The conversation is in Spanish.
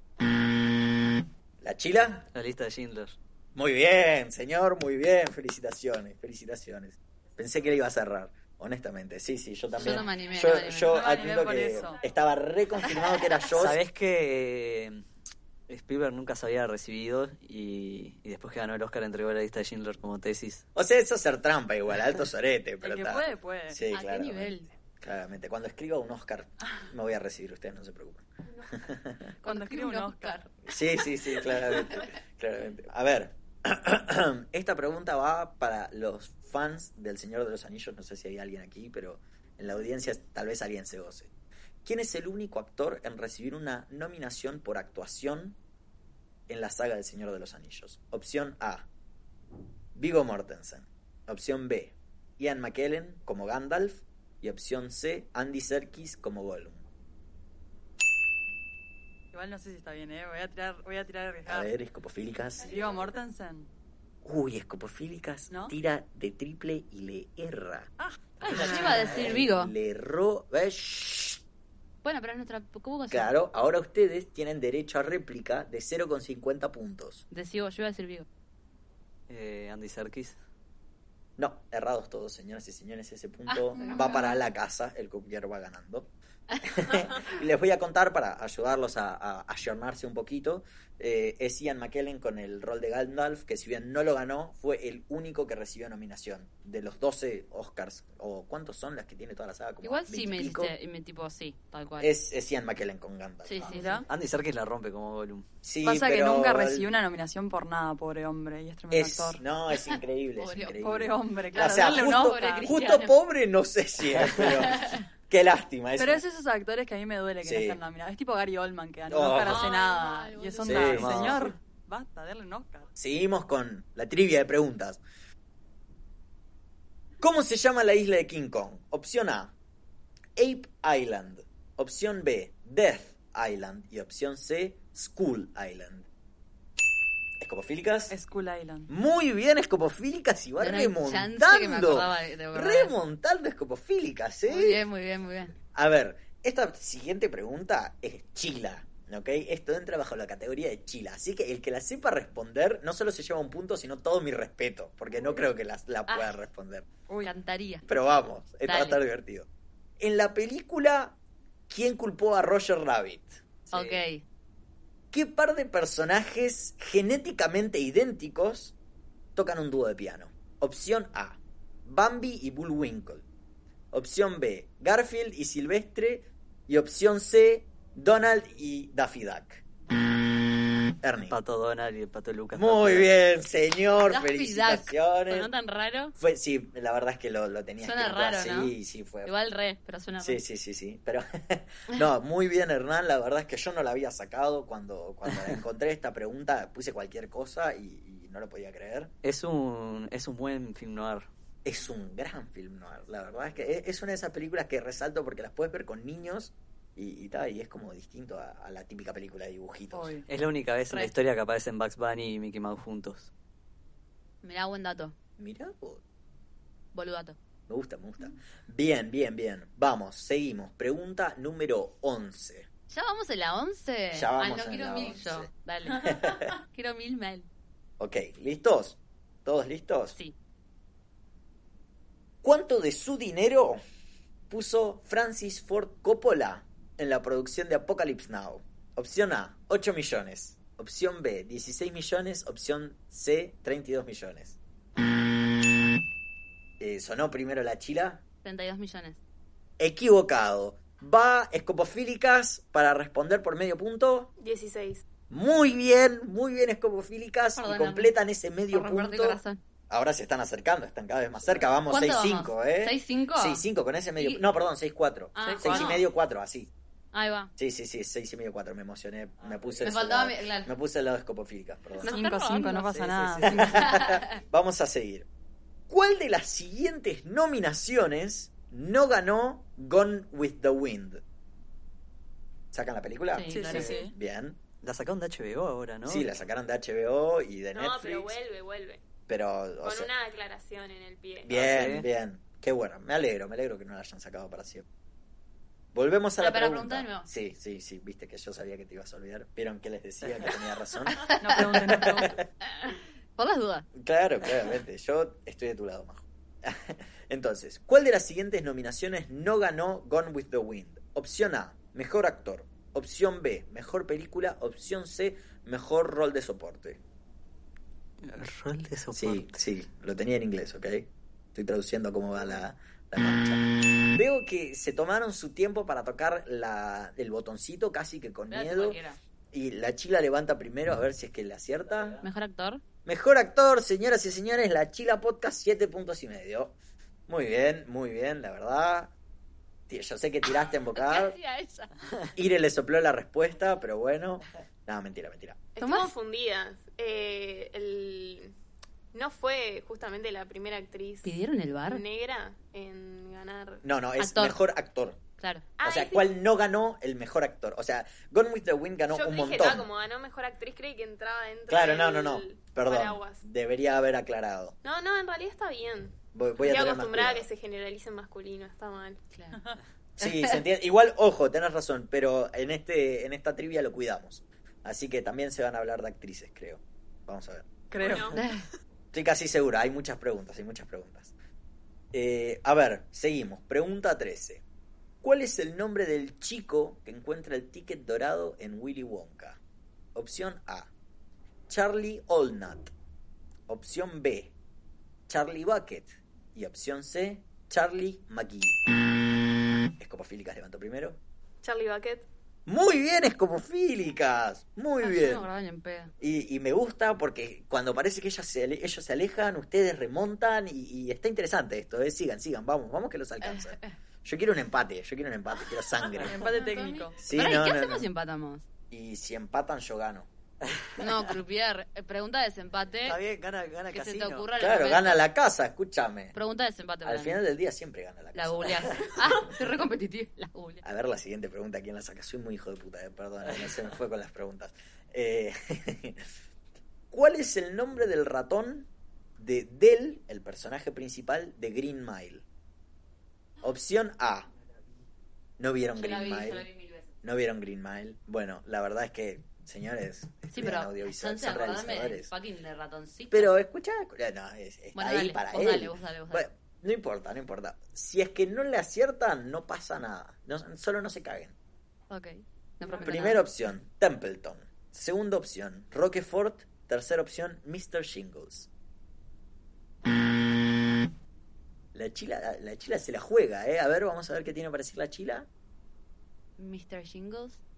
¿La chila? La lista de Schindler. Muy bien, señor, muy bien. Felicitaciones, felicitaciones. Pensé que le iba a cerrar, honestamente. Sí, sí, yo también. Yo no me animé, Yo, no me animé. yo No me animé admito por que eso. estaba reconfirmado que era yo. Sabés que eh, Spielberg nunca se había recibido y, y después que ganó el Oscar entregó la lista de Schindler como tesis. O sea, eso es ser trampa igual, alto sorete, pero El que está. puede, puede. Sí, ¿A qué claramente. nivel? Claramente. Cuando escriba un Oscar, me voy a recibir, ustedes no se preocupen. Cuando escribe un Oscar. Sí, sí, sí, claramente. claramente. A ver, esta pregunta va para los fans del Señor de los Anillos. No sé si hay alguien aquí, pero en la audiencia tal vez alguien se goce. ¿Quién es el único actor en recibir una nominación por actuación en la saga del Señor de los Anillos? Opción A, Vigo Mortensen. Opción B, Ian McKellen como Gandalf. Y opción C, Andy Serkis como Gollum. Igual no sé si está bien, ¿eh? Voy a tirar, voy a tirar A arriesgado. ver, escopofílicas. Vigo Mortensen. Uy, escopofílicas ¿No? tira de triple y le erra. Ah, Ah, Ay, yo iba a decir Vigo. Le erró. eh, shh. Bueno, pero es nuestra. ¿Cómo cosa? Claro, ahora ustedes tienen derecho a réplica de 0,50 puntos. Decido, yo iba a decir Vigo. Eh, Andy Serkis. No, errados todos, señoras y señores. Ese punto va para la casa. El cookier va ganando. y les voy a contar para ayudarlos a, a ayornarse un poquito. eh, es Ian McKellen con el rol de Gandalf, que si bien no lo ganó, fue el único que recibió nominación de los 12 Oscars. ¿O cuántos son las que tiene toda la saga? Como Igual sí 20 y me pico. hiciste. Y me tipo, sí, tal cual. Es, es Ian McKellen con Gandalf. Ah, Sí, sí. Mira. Andy Serkis la rompe como Gollum. Sí, Pasa que pero nunca el- recibió una nominación por nada, pobre hombre. Y es tremendo es- actor. No, es increíble, es Pobre- increíble. Pobre hombre, claro. o sea, darle un justo, Oscar. pobre justo Cristiano. pobre no sé si es, pero Qué lástima. Pero es esos actores que a mí me duele que Sí. no estén nominados. Es tipo Gary Oldman, que ganó Oh. un Oscar hace Ay, nada. mal, y es boludo. onda, Sí, no, señor, sí. basta, darle un Oscar. Seguimos con la trivia de preguntas. ¿Cómo se llama la isla de King Kong? Opción A, Ape Island. Opción B, Death Island. Y opción C, School Island. ¿Escopofílicas? School Island. Muy bien, escopofílicas. Y va No hay chance que me remontando. acordaba de- de acordar de eso. Remontando escopofílicas, ¿eh? Muy bien, muy bien, muy bien. A ver, esta siguiente pregunta es chila, ¿ok? Esto entra bajo la categoría de chila. Así que el que la sepa responder no solo se lleva un punto, sino todo mi respeto, porque no creo que la, la Ah. pueda responder. Uy. Cantaría. Pero vamos, esto va a Dale. estar divertido. En la película, ¿quién culpó a Roger Rabbit? Sí. Ok. ¿Qué par de personajes genéticamente idénticos tocan un dúo de piano? Opción A, Bambi y Bullwinkle. Opción B, Garfield y Silvestre. Y opción C, Donald y Daffy Duck. Ernie. El pato Donald y el pato Lucas. Muy bien, señor. Daffy Duck. Felicitaciones. Sonó tan raro. Fue, sí, la verdad es que lo, lo tenía Suena escrito raro, así, ¿no? sí, fue Igual re, pero suena Sí, raro. sí, sí, sí. Pero no, muy bien, Hernán. La verdad es que yo no la había sacado cuando, cuando encontré esta pregunta. Puse cualquier cosa y, y no lo podía creer. Es un, es un buen film noir. Es un gran film noir. La verdad es que e, es, es una de esas películas que resalto porque las puedes ver con niños y, y tal. Y es como distinto a, a la típica película de dibujitos. Obvio. Es la única vez en la Re. historia que aparecen Bugs Bunny y Mickey Mouse juntos. Mirá, buen dato. Mirá, vos. Boludato. me gusta, me gusta. Bien, bien, bien. Vamos, seguimos. Pregunta número 11. ¿Ya vamos en la 11? Ya vamos ah, no, en quiero la mil 11. yo. Dale. quiero mil mal. Ok, ¿listos? ¿Todos listos? Sí. ¿Cuánto de su dinero puso Francis Ford Coppola en la producción de Apocalypse Now? Opción A, 8 millones. Opción B, 16 millones. Opción C, 32 millones. Eh, ¿Sonó primero la chila? 32 millones. Equivocado. Va Escopofílicas para responder por medio punto. 16. Muy bien, muy bien Escopofílicas. Y Perdóname completan ese medio Por romperte el punto. corazón. Ahora se están acercando, están cada vez más cerca. Vamos ¿Cuánto 6-5, vamos? ¿eh? 6-5. 6-5 con ese medio. Y- No, perdón, 6-4. Ah, 6 y wow. medio, 4, así. Ahí va. Sí, sí, sí, 6 y medio, 4. Me emocioné. Me puse Ah, Me el faltaba lado, mi- claro. me puse el lado escopofílicas, perdón. No, está 5 5 no robando, pasa sí, nada. sí, sí. Vamos a seguir. ¿Cuál de las siguientes nominaciones no ganó Gone with the Wind? ¿Sacan la película? Sí, Sí, sí, claro. sí. Bien. La sacaron de HBO ahora, ¿no? Sí, la sacaron de HBO y de No, pero Netflix. vuelve, vuelve. Pero, o Con sea, una aclaración en el pie. bien, Ah, sí. bien. Qué bueno. Me alegro, me alegro que no la hayan sacado para siempre. Volvemos a la Ah, para pregunta. preguntar de nuevo. Sí, sí, sí. Viste que yo sabía que te ibas a olvidar. Vieron que les decía que tenía razón. No pregunten, no pregunten. Por las dudas. Claro, claramente. Yo estoy de tu lado, Majo. Entonces, ¿cuál de las siguientes nominaciones no ganó Gone with the Wind? Opción A, mejor actor. Opción B, mejor película. Opción C, mejor rol de soporte. El rol de Sí, soporte. sí, lo tenía en inglés, ¿ok? Estoy traduciendo cómo va la, la marcha. Veo que se tomaron su tiempo para tocar la, el botoncito casi que con Gracias, miedo. cualquiera. Y la chila levanta primero a ver si es que le acierta. Mejor actor. Mejor actor, señoras y señores, la Chila Podcast, siete puntos y medio. Muy bien, muy bien, la verdad. Tío, Yo sé que tiraste en bocado. Gracias a ella. Ire le sopló la respuesta, pero bueno. No, mentira, mentira. Estoy ¿Tomás? confundida. Eh, el... ¿No fue justamente la primera actriz ¿Pidieron el bar? negra en ganar? No, no, es Actor. mejor actor. Claro. Ah, O sea, es- ¿cuál no ganó el mejor actor? O sea, Gone with the Wind ganó Yo un creí que montón. estaba como ganó mejor actriz, creí que entraba dentro Claro, del no, no, no. Perdón. paraguas. Debería haber aclarado. No, no, en realidad está bien. Voy, voy a Estoy tener más acostumbrada a que cuidado. se generalice en masculino, está mal. claro. Sí, se entiende. Igual, ojo, tenés razón, pero en este, en esta trivia lo cuidamos. Así que también se van a hablar de actrices, creo. Vamos a ver. Creo. Bueno, Estoy casi segura, hay muchas preguntas, hay muchas preguntas. Eh, a ver, seguimos. Pregunta 13. ¿Cuál es el nombre del chico que encuentra el ticket dorado en Willy Wonka? Opción A. Charlie Allnut. Opción B. Charlie Bucket. Y opción C. Charlie McGee. Escopofílicas levantó primero. Charlie Bucket. Muy bien, escopofílicas. Muy Ah, yo bien. No me acordaba ni en pedo. Y, y me gusta porque cuando parece que ellas se ale- ellos se alejan, ustedes remontan y, y está interesante esto. ¿eh? Sigan, sigan, vamos, vamos que los alcanzan. Yo quiero un empate, yo quiero un empate, quiero sangre. Empate técnico. Sí, Pará, ¿y no, qué no, hacemos no. si empatamos? Y si empatan, yo gano. No, Crupier, eh, pregunta de desempate. Está bien, Eh, gana, gana Que se casino. te ocurra lo Claro, que- gana la casa, escúchame. Pregunta de desempate. Al para mí. final del día siempre gana la La casa. googleás. Ah, soy re competitiva. La googleás. A ver la siguiente pregunta, ¿quién la saca? Soy muy hijo de puta, eh, perdón, eh, se me fue con las preguntas. Eh, ¿Cuál es el nombre del ratón de Del, el personaje principal de Green Mile? Opción A. ¿No vieron Yo la Green vi, yo la Mile? vi mil veces. ¿No vieron Green Mile? Bueno, la verdad es que, señores, Sí, estudian pero audiovisual, chance de son acordarme del realizadores. fucking de ratoncito. Pero escucha, no, es, está Bueno, ahí dale, para vos él. dale, vos dale, vos dale. Bueno, no importa, no importa. Si es que no le aciertan, no pasa nada. No- solo no se caguen. Ok. No prometo Primera opción, Templeton. Segunda opción, Roquefort. Tercera opción, Mr. Shingles. La chila, la chila se la juega, ¿eh? A ver, vamos a ver qué tiene para decir la chila. nada. Mr. Shingles.